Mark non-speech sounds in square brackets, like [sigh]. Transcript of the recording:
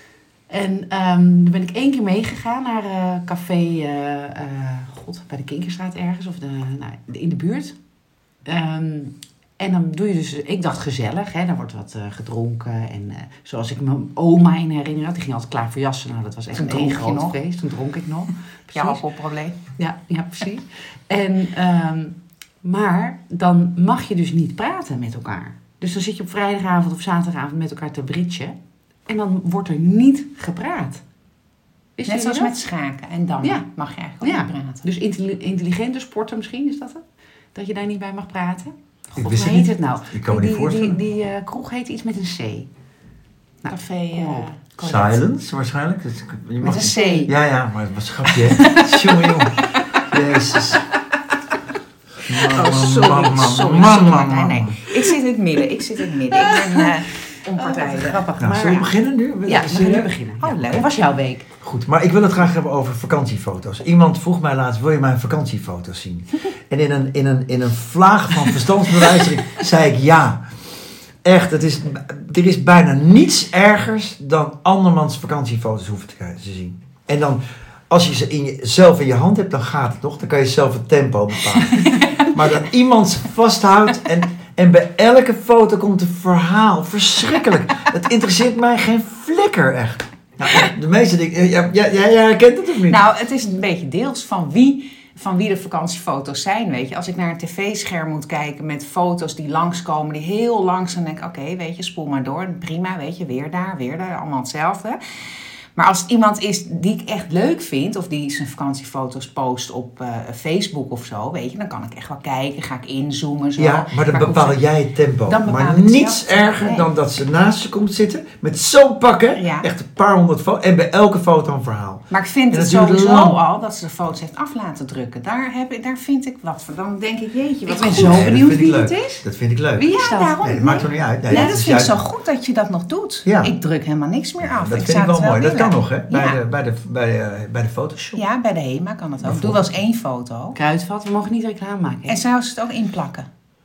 En ehm daar ben ik één keer meegegaan naar eh café, eh, eh, god, bij de Kinkerstraat ergens, of de, nou, de- in de buurt. Ehm, en dan doe je dus, ik dacht gezellig, hè, dan wordt wat eh, gedronken. En eh, zoals ik mijn oma in herinnering had, die ging altijd klaar voor jassen. Nou, dat was echt Toen een dronk één je groot nog. feest. Toen dronk ik nog. Ja, alcoholprobleem. Ja, ja precies. En, ehm, maar dan mag je dus niet praten met elkaar. Dus dan zit je op vrijdagavond of zaterdagavond met elkaar te britsen. En dan wordt er niet gepraat. Is Net zoals met schaken en dammen Ja. mag je eigenlijk ook ja. niet praten. Dus intelli- intelligente sporten misschien, is dat het? Dat je daar niet bij mag praten? God, wist hoe het heet niet. het nou? Ik kan me niet die, voorstellen. Die, die, eh, kroeg heet iets met een C. Nou, Café kom eh, op. Colette. Silence waarschijnlijk. Dus je mag Met een C. Ja, ja, maar het was een grapje. hè? [laughs] Jongen, jongen. Jezus. Man, Oh, man, sorry, man, man, sorry, man, sorry. man, Nee, man, nee. man. Ik zit in het midden. Ik zit in het midden. Ik [laughs] ben eh onpartijdig. Oh, Grappig, Nou, maar... zullen we beginnen nu? Met ja, het we gaan nu serieus? beginnen. Oh, Ja. leuk. Hoe was jouw week? Goed, maar ik wil het graag hebben over vakantiefoto's. Iemand vroeg mij laatst, wil je mijn vakantiefoto's zien? En in een, in een, in een vlaag van verstandsbewijzing zei ik ja. Echt, het is, er is bijna niets ergers dan andermans vakantiefoto's hoeven te krijgen- te zien. En dan, als je ze in je, zelf in je hand hebt, dan gaat het nog. Dan kan je zelf het tempo bepalen. maar dat iemand ze vasthoudt en, en bij elke foto komt een verhaal. Verschrikkelijk. Het interesseert mij geen flikker, echt. Nou, de meeste dingen, ja, ja, ja, jij herkent het of niet? Nou, het is een beetje deels van wie, van wie de vakantiefoto's zijn, weet je. Als ik naar een tv-scherm moet kijken met foto's die langskomen, die heel langzaam denk ik, oké, weet je, spoel maar door. Prima, weet je, weer daar, weer daar, allemaal hetzelfde. Maar als het iemand is die ik echt leuk vind, of die zijn vakantiefoto's post op eh, Facebook of zo, weet je, dan kan ik echt wel kijken, ga ik inzoomen, zo. Ja, maar dan ik hoef bepaal ze- jij het tempo. Dan bepaal maar ik het niets zelf. erger Nee. dan dat ze naast je komt zitten met zo'n pakken. Ja. Echt een paar honderd foto's. En bij elke foto een verhaal. Maar ik vind En het dat duurde sowieso lang. al dat ze de foto's heeft af laten drukken. Daar, heb ik, daar vind ik wat van. Dan denk ik, jeetje, wat Ik ben goed. zo Nee, dat benieuwd vind ik wie het leuk. is. Dat vind ik leuk. Wie is Ja, dat? daarom. Nee, dat maakt toch niet uit. Nee, Nee, dat dat is vind ik juist- zo goed dat je dat nog doet. Ja. Ik druk helemaal niks meer af. dat ik vind ik zou wel het mooi. Dat willen. kan nog, hè? Bij, ja. de, bij, de, bij, eh, bij de Photoshop. ja, bij de HEMA kan dat ook. Ik doe wel eens één foto. Kruidvat, we mogen niet reclame maken. hè? En zou ze het ook inplakken?